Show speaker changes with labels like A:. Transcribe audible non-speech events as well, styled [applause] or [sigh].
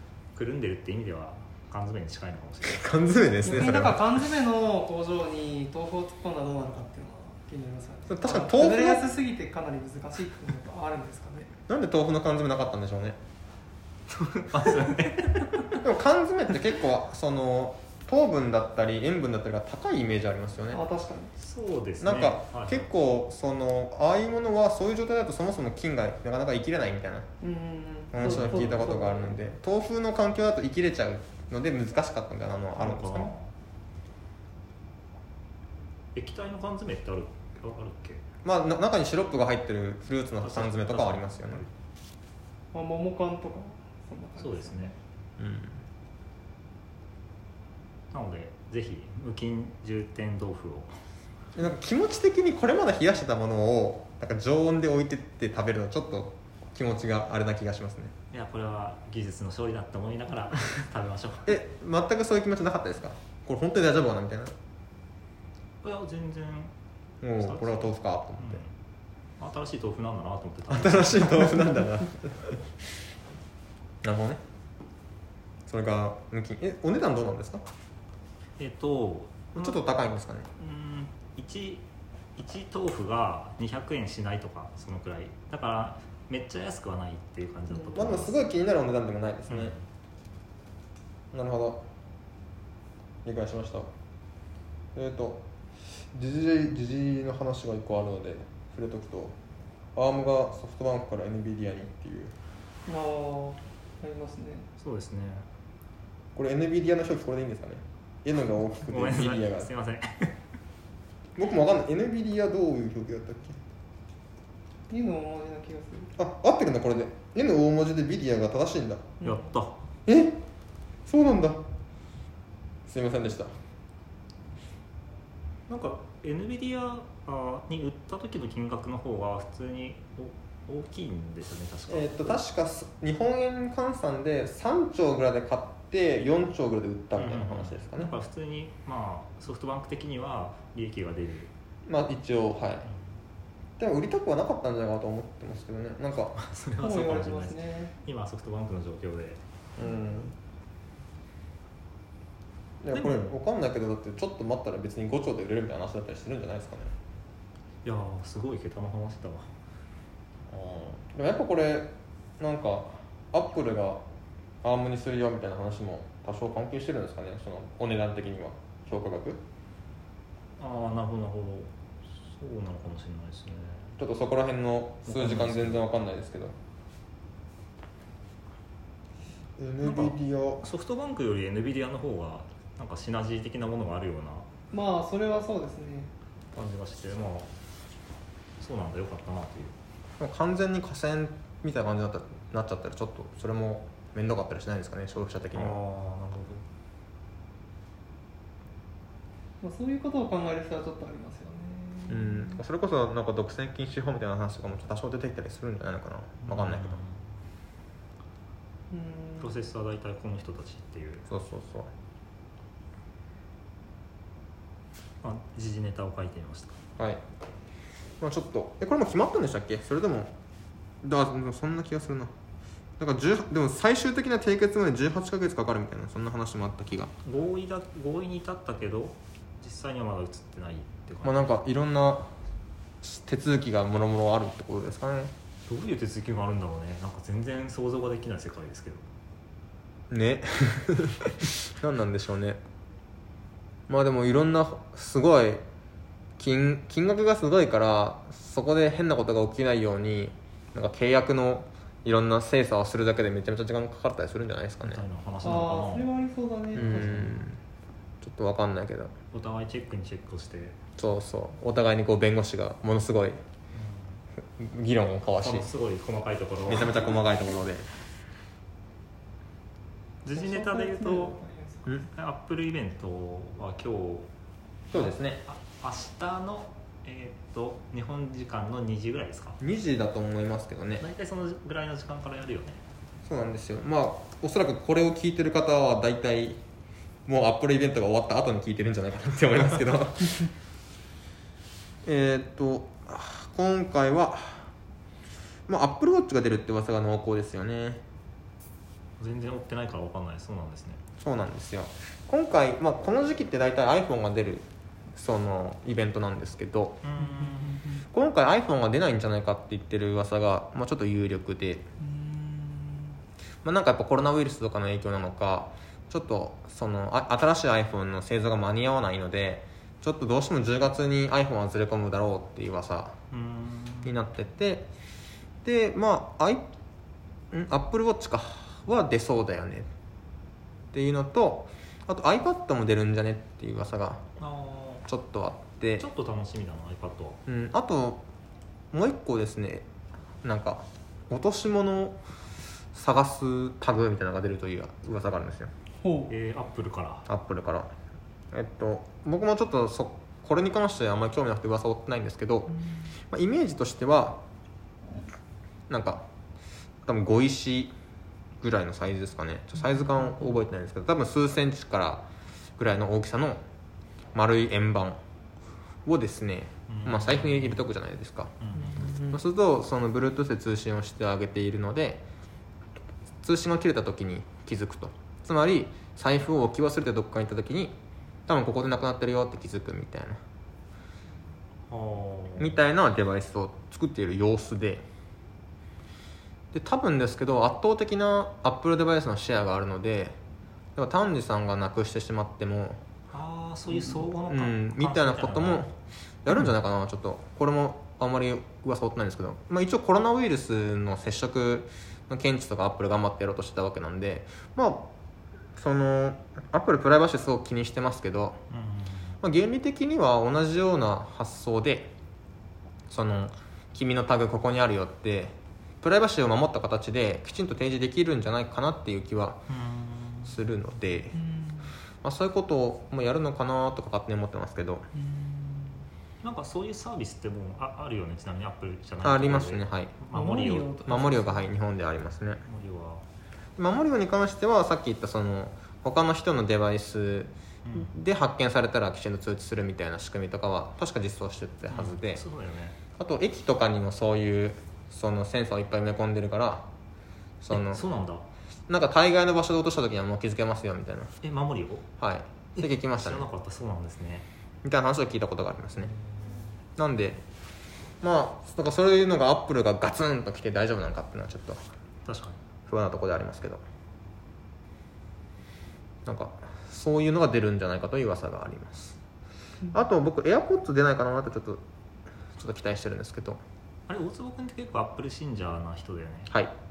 A: くるんでるって意味では缶詰に近いのかもしれない
B: 缶詰ですね
C: 逆
B: そ
C: に
B: れ
C: だから
B: は
C: 缶詰の工場に豆腐を突っ込んだらどうなるかっていうのは気になりますよ
B: そ
C: ね
B: う確かに豆腐
C: 崩れやすすぎてかなり難しいっていうのがあるんですかね
B: なんで豆腐の缶詰なかったんでしょう
A: [laughs]
B: ね
A: ね
B: でも缶詰って結構その糖分だったり塩分だったりが高いイメージありますよね
C: あ確かに
A: そうですね
B: なんか
A: はい
B: 結構そのああいうものはそういう状態だとそもそも菌がなかなか生きれないみたいな
C: うん
B: 話は聞いたことがあるので豆腐の環境だと生きれちゃうので難しかったみたいなのはあるんですかね
A: 液体の缶詰ってあるああるっけ
B: まあな中にシロップが入ってるフルーツの缶詰とかはありますよね
C: まあ、桃缶とかそんな感じ
A: そうですね
B: うん
A: なのでぜひ無菌重点豆腐を
B: でなんか気持ち的にこれまで冷やしてたものをなんか常温で置いてって食べるのちょっと気持ちがあれな気がしますね
A: いやこれは技術の勝利だって思いながら [laughs] 食べましょう
B: え全くそういう気持ちなかったですかこれ本当に大丈夫かなみたいない
A: や全然、
B: もうこれは豆腐かと思って、
A: うん新しい豆腐なんだなと思って食べました
B: 新しい豆腐なんだななるほどねそれが無菌えお値段どうなんですか [laughs] ち
A: えっと
B: ょっと高いんですかね
A: うん1豆腐が200円しないとかそのくらいだからめっちゃ安くはないっていう感じだったと
B: まあ
A: 思
B: で
A: い
B: も
A: ますす、
B: ごい気になるお値段でもないです
A: うん
B: ね、なるほど理解しましたえっ、と時事時事の話が一個あるので触れとくとアームがソフトバンクから NVIDIA にっていう
C: ああありますね
A: そうですね
B: これ NVIDIA の表記これでいいんですかね N が大きくて
A: ごめんなさ
B: NVIDIA が
A: いすいません
B: 僕もわかんない NVIDIA どういう表記だったっけ
C: いいのも同じな気がす
B: あ
C: る
B: 合ってるんだこれで N 大文字でビディアが正しいんだ
C: うん
A: やった
B: えそうなんだすいませんでした
A: なんか NVIDIA あに売った時の金額の方が普通にお大きいんですよね確か、
B: えーっと確かす日本円換算で3兆ぐらいで買って4兆ぐらいで売ったみたいな話ですかね
A: だ、から普通にまあソフトバンク的には利益が出る
B: まあ一応はいでも売りたくはなかったんじゃないかと思ってますけどねなんか
A: [laughs] それはそうかもしれないです
C: ね
A: 今ソフトバンクの状況で
B: うんいや
A: で
B: こ
A: も
B: れ分かんないけどだってちょっと待ったら別に5兆で売れるみたいな話だったりするんじゃないですかね
A: いやーすごい桁の話だわ
B: でもやっぱこれなんかアップルがアームにするよみたいな話も多少関係してるんですかねそのお値段的には評価額ち
A: ああなるほどなるほどそうなのかもしれないですね
B: ょっとそこら辺の数時間全然分かんないですけど
A: なんか
B: NVIDIA
A: ソフトバンクより NVIDIA の方がなんかシナジー的なものがあるような
C: まあそれはそうですね
A: 感じがしてまあそうなんだよかったなという
B: 完全に河川みたいな感じになったなっちゃったらちょっとそれも面倒かったりしないんですかね消費者的
A: ああ
B: に
A: なる
B: は
A: ほ
C: まあ、そういうことを考える人はちょっとありますよね
B: うんそれこそなんか独占禁止法みたいな話とかも多少出てきたりするんじゃないのかな
A: ど
B: 分かんないけど
C: うん
A: プロセッサー大体この人たちっていう、
B: そうそうそう
A: まあ、時事ネタを書いてみました
B: はい。まあちょっとえこれもう決まったんでしたっけ？それともだからそんな気がするな。だから10でも最終的な締結まで18ヶ月かかるみたいなそんな話もあった気が。
A: 合意だ合意に至ったけど実際にはまだ映ってないって
B: まあ
A: 感じ、
B: なんかいろんな手続きがもろもろあるってことですかね。
A: どういう手続きがあるんだろうねなんか全然想像ができない世界ですけど
B: ね。 [laughs] 何なんでしょうね。まあでもいろんなすごい金金額がすごいからそこで変なことが起きないようになんか契約のいろんな精査をするだけでめちゃめちゃ時間かかったりするんじゃないですか
A: み
B: ね
A: たい。な話な
C: ああ
A: の
C: そ
A: か
C: れ
A: な
C: はありそうだね、
B: うんちょっとわかんないけど
A: お互いチェックにチェックをして、
B: そうそうお互いにこう弁護士がものすごい議論を交わし
A: このすごい細かいところ
B: めちゃめちゃ細かいところで
A: 時事ネタで言うと
B: うん
A: アップルイベントは今日
B: そうですね
A: あ明日のえーっと日本時間の2時ぐらいですか
B: 2時だと思いますけどね
A: 大体そのぐらいの時間からやるよね
B: そうなんですよまあおそらくこれを聞いてる方は大体もうアップルイベントが終わった後に聞いてるんじゃないかなって思いますけどえーっと今回はまあアップルウォッチが出るって噂が濃厚ですよね
A: 全然追ってないから分かんないそうなんですね
B: そうなんですよ今回、まあ、この時期って大体 iPhone が出るそのイベントなんですけど
A: うーん
B: 今回 iPhone が出ないんじゃないかって言ってる噂が、まあ、ちょっと有力で、まあ、なんかやっぱコロナウイルスとかの影響なのかちょっとそのあ新しい iPhone の製造が間に合わないのでちょっとどうしても10月に iPhone はずれ込むだろうっていう噂
A: うーん
B: になっててでまあアイん Apple Watch かは出そうだよねっていうのとあと iPad も出るんじゃねっていう噂が
A: あ
B: ちょっとあって
A: ーちょっと楽しみだな iPad は
B: うん、あともう一個ですねなんか落とし物を探すタグみたいなのが出るという噂があるんですよ
C: ほう
A: えー、アップルから
B: アップルからえっと僕もちょっとそこれに関してはあんまり興味なくて噂を追ってないんですけど、まあ、イメージとしてはなんか多分5石ぐらいのサイズですかねちょサイズ感を覚えてないんですけど多分数センチからぐらいの大きさの丸い円盤をですね、
A: うん
B: まあ、財布に入れとくじゃないですか、
A: うん
B: そうするとその Bluetooth で通信をしてあげているので通信が切れた時に気づくとつまり財布を置き忘れてどっかに行った時に多分ここでなくなってるよって気づくみたいな
A: あ
B: み
A: ー
B: たいなデバイスを作っている様子でで多分ですけど圧倒的なアップルデバイスのシェアがあるのでだから丹治さんがなくしてしまっても、
A: あーそういう相互の
B: う
A: 関
B: ん、みたいなこともやるんじゃないかなちょっとこれもあんまり噂追ってないんですけど、まあ、一応コロナウイルスの接触の検知とかアップル頑張ってやろうとしてたわけなんでまあそのアップルプライバシーすごく気にしてますけど
A: うん
B: まあ、原理的には同じような発想でその君のタグここにあるよってプライバシーを守った形できちんと提示できるんじゃないかなっていう気は
A: うん
B: するので、まあ、そういうことをもうやるのかなとか勝手に思ってますけど
A: なんかそういうサービスってもうああるよねちなみにアップルじゃない
B: あありますねはい
A: 守りよ
C: 守りよと
B: 守りをがはい日本ではありますね
A: 森は
B: 守りをに関してはさっき言ったその他の人のデバイスで発見されたらきちんと通知するみたいな仕組みとかは確か実装してたはずで、
A: そうだよね
B: あと駅とかにもそういうそのセンサーをいっぱい埋め込んでるからその
A: えそうなんだ
B: なんか大概の場所で落とした時にはもう気づけますよみたいな
A: え守りを
B: はいで聞きましたね
A: 知らなかったそうなんですね
B: みたいな話を聞いたことがありますねなんでまあなんかそういうのがアップルがガツンと来て大丈夫なのかっていうのはちょっと
A: 確かに
B: 不安なところではありますけどなんかそういうのが出るんじゃないかという噂がありますあと僕 AirPods 出ないかなってちょっとちょっと期待してるんですけど
A: あれ大坪君って結構アップル信者な人だよね
B: はい